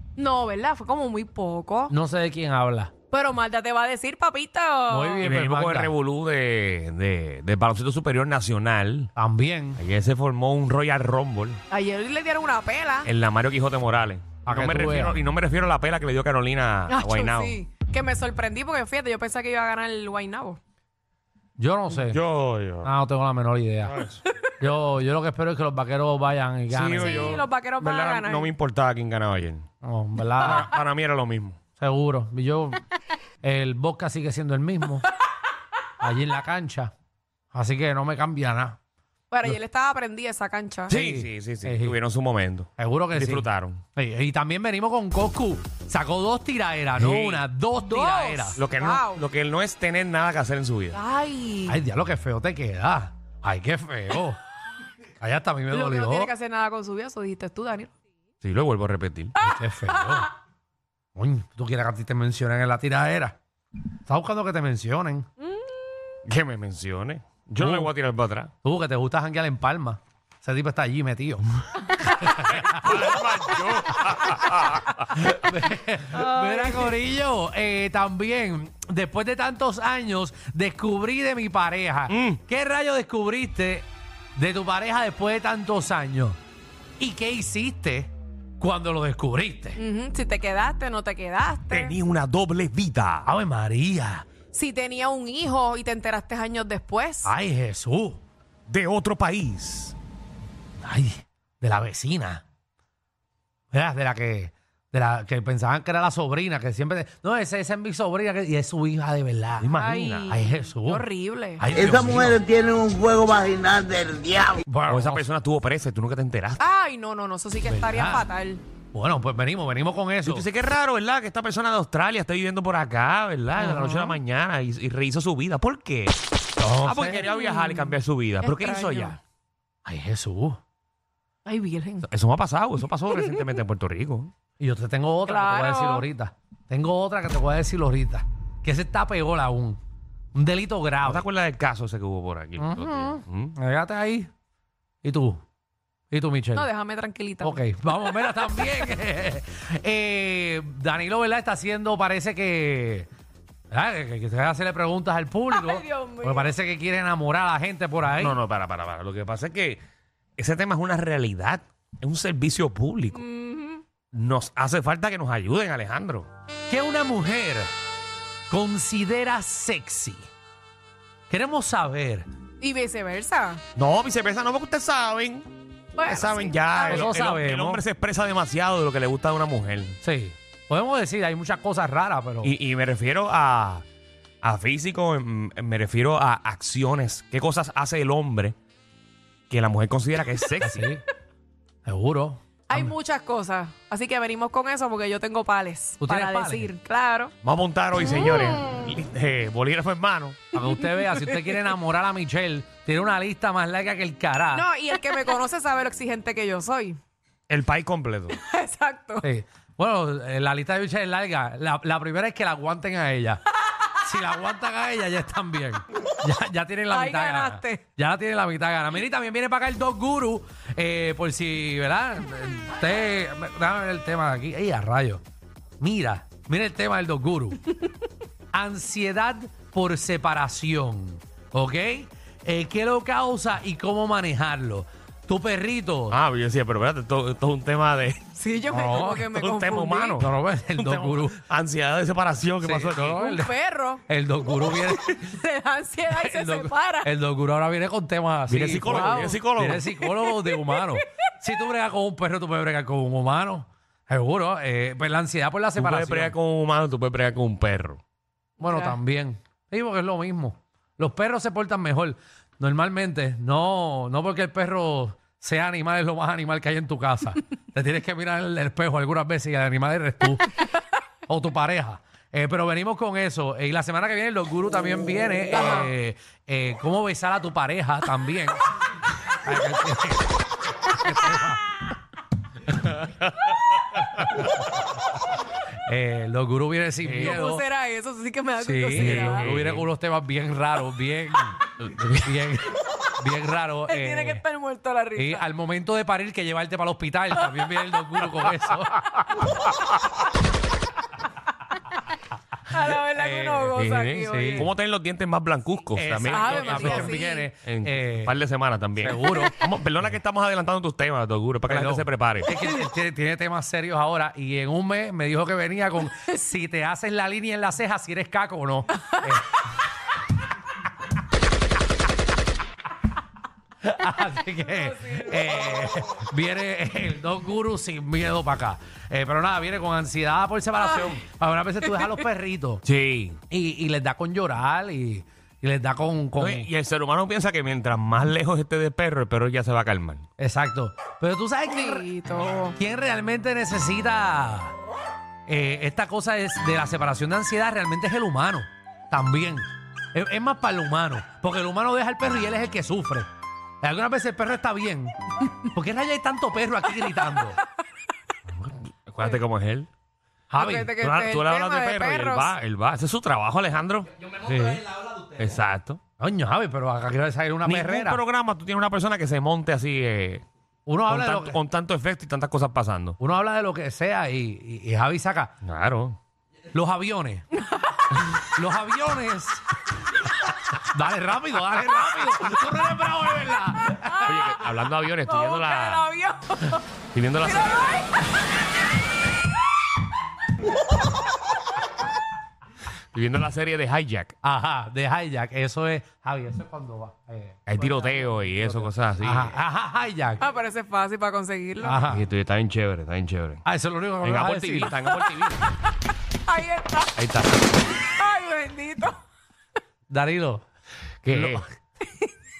No, ¿verdad? Fue como muy poco. No sé de quién habla. Pero Marta te va a decir, papita. Muy Y bien. venimos con el Magda. revolú de, de, del baloncesto superior nacional. También. Ayer se formó un Royal Rumble Ayer le dieron una pela. en la Mario Quijote Morales. Pa' No que me tú refiero- veas. y no me refiero a la pela que le dio Carolina a Nacho, Guaynabo. sí. Que me sorprendí porque fíjate, yo pensaba que iba a ganar el Guainabo. Yo no sé. Yo, yo. Ah, no tengo la menor idea. pues, Yo, yo lo que espero es que los vaqueros vayan y ganen. Sí, los vaqueros van a ¿verdad? ganar. No me importaba quién ganaba ayer. No, en ¿verdad? Para, para mí era lo mismo. Seguro. Y Yo, el Boca sigue siendo el mismo. Allí en la cancha. Así que no me cambia nada. Pero ayer estaba prendida esa cancha. Sí. sí, sí. sí. Sí. Tuvieron su momento. Seguro que sí. Disfrutaron. Sí, Y también venimos con Coscu. Sacó dos tiraderas, no Sí. una, dos, Dos. tiraderas. Lo que, Wow. no, lo que no es tener nada que hacer en su vida. Ay. Ay, diablo, qué feo te queda. Ay, qué feo. Ay, hasta a mí me lo que dolió. no tiene que hacer nada con su vida, eso dijiste tú, Daniel. Sí, lo vuelvo a repetir. Ay, qué feo. Uy, tú quieres que a ti te mencionen en la tiradera. Estás buscando que te mencionen. Que me mencione. Yo no Uh. me voy a tirar para atrás. Tú, que te gusta janguear en Palma. Ese tipo está allí metido. Mira, Corillo, eh, también, después de tantos años, descubrí de mi pareja. Mm. ¿Qué rayo descubriste de tu pareja después de tantos años? ¿Y qué hiciste cuando lo descubriste? Ujú, Si te quedaste, no te quedaste. Tenía una doble vida. Ave María. Si tenía un hijo y te enteraste años después. Ay, Jesús. de otro país. Ay, de la vecina. ¿Verdad? De la que, de la que pensaban que era la sobrina, que siempre. No, esa, esa es mi sobrina que- y es su hija de verdad. Imagina. Ay, Jesús. qué Horrible. Ay, Dios Esa mío. mujer tiene un juego vaginal del diablo. Bueno, O esa no sé. persona estuvo presa y tú nunca te enteraste. Ay, no, no, no, eso sí que estaría ¿Verdad? fatal. Bueno, pues venimos, venimos con Y eso. tú dices, qué raro, ¿verdad? Que esta persona de Australia está viviendo por acá, ¿verdad? De la noche a la mañana y, y rehizo su vida. ¿Por qué? No ah, porque sé. quería viajar y cambiar su vida. Qué ¿Pero qué hizo extraño. ya? Ay, Jesús. Ay, virgen. Eso me ha pasado, eso pasó recientemente en Puerto Rico. Y yo te tengo otra que te voy a Claro. decir ahorita. Tengo otra que te voy a decir ahorita. Que ese está peor aún. Un delito ¿No te grave. acuerdas del caso ese que hubo por aquí? ¿Mm? Llegate ahí. ¿Y tú? ¿Y tú, Michelle? No, déjame tranquilita. Ok, vamos, mira, también. eh, Danilo, ¿verdad? Está haciendo, parece que. ¿verdad? Que, que- que se va a hacerle preguntas al público. Ay, Dios mío. Porque parece que quiere enamorar a la gente por ahí. No, no, para, para, para. Lo que pasa es que ese tema es una realidad, es un servicio público. Nos hace falta que nos ayuden, Alejandro. ¿Qué una mujer considera sexy? Queremos saber. Y viceversa. No, viceversa, no, porque ustedes saben. Bueno, Ustedes saben sí. ya, claro. el, Eso el- el sabemos. hombre se expresa demasiado de lo que le gusta de una mujer. Sí. Podemos decir, hay muchas cosas raras, pero. Y, y me refiero a, a físico, em, em, me refiero a acciones. ¿Qué cosas hace el hombre que la mujer considera que es sexy? Sí. Seguro. Hay muchas cosas. Así que venimos con eso porque yo tengo pales ¿Tú para tienes pales? decir. Claro. Vamos a montar hoy, señores. Eh, bolígrafo en mano. Para que usted vea, si usted quiere enamorar a Michelle, tiene una lista más larga que el carajo. No, y el que me conoce sabe lo exigente que yo soy. El país completo. Exacto. Sí. Bueno, eh, la lista de bichas es larga. La, la primera es que la aguanten a ella. Si la aguantan a ella, ya están bien. Ya, ya tienen la Ahí mitad gana. ganaste. Ya la tienen la mitad gana. Mira, y también viene para acá el Dog Guru. eh, por si, ¿verdad? Usted, déjame ver el tema de aquí. ¡Ey, a rayo! Mira, mira el tema del Dog Guru. Ansiedad por separación. ¿Ok? Eh, ¿Qué lo causa y cómo manejarlo? Tu perrito. Ah, yo decía, pero espérate, esto, esto es un tema de. Sí, yo me, No, como que me todo un tema confundí. humano. No, no, el un Dog tema- Guru. Ansiedad de separación, ¿qué Sí, pasó? aquí? no, no, Un el- perro El docuro viene. le da ansiedad y se doc- separa. el docuro ahora viene con temas así. Viene psicólogo, wow. viene psicólogo. Viene psicólogo de humano. si tú bregas con un perro, tú puedes bregar con un humano. Seguro. Eh, pues la ansiedad por la Tú puedes separación. pregar con un humano, tú puedes pregar con un perro. Bueno, Claro. también. Sí, porque es lo mismo. Los perros se portan mejor. Normalmente, no, no porque el perro sea animal es lo más animal que hay en tu casa. Te tienes que mirar el espejo algunas veces y el animal eres tú o tu pareja. Eh, pero venimos con eso. Eh, y la semana que viene los gurús también viene eh, eh, cómo besar a tu pareja también. Eh, los gurús vienen sin miedo. ¿Cómo será eso? Eso sí que me da Sí, curiosidad. hubiera viene con unos temas bien raros, bien, bien, bien raros. Él tiene eh, que estar muerto a la y risa. al momento de parir que llevarte para el hospital, también viene el doctor con eso. a la verdad que uno goza eh, sí, aquí, sí. oye. ¿Cómo tener los dientes más blancuzcos? También. Ave Exacto, María, también sí. viene, En eh, un par de semanas también. seguro. Vamos, perdona que estamos adelantando tus temas, Doguro, para que la Perdón. gente se prepare. Es que él tiene, tiene temas serios ahora y en un mes me dijo que venía con si te haces la línea en la ceja, si eres caco o no. Eh. Así que eh, viene el Don Guru sin miedo para acá. Eh, pero nada, viene con ansiedad por separación. Algunas veces tú dejas a los perritos Sí. y, y les da con llorar y, y les da con... con- Oye, Y el ser humano piensa que mientras más lejos esté del perro, el perro ya se va a calmar. Exacto. Pero tú sabes que... Bendito. ¿Quién realmente necesita eh, esta cosa es de la separación de ansiedad? Realmente es el humano. También. Es, es más para el humano. Porque el humano deja al perro y él es el que sufre. Algunas veces el perro está bien. ¿Por qué raya hay tanto perro aquí gritando? Acuérdate cómo es él. Javi. Acuérdate que Tú, este es tú el le hablas tema de perro y él perros. va, él va. Ese es su trabajo, Alejandro. Yo me Exacto. Coño, Javi, pero acá quiero salir una Ningún perrera. programa tú tienes una persona que se monte así eh, Uno con, habla, de lo tanto, que, con tanto efecto y tantas cosas pasando. uno habla de lo que sea y, y- y Javi saca Claro. los aviones. los aviones. dale rápido, dale rápido. Tú no eres bravo, de verdad. Oye, que hablando de aviones, estoy Vamos viendo a buscar el la, avión. estoy viendo la serie- estoy viendo la serie de Hijack. Ajá, de hijack. Eso es, Javi, eso es cuando va. eh, Hay tiroteo y eso, cosas así. Ajá, ajá, hijack. Ah, pero ese es fácil para conseguirlo. Ajá. Y estoy- está bien chévere, está bien chévere. Ah, eso es lo único En que me vas a Apple decir. TV, está en Apple TV. Ahí está. Ahí está. Ay, bendito. Danilo, ¿Qué No. es?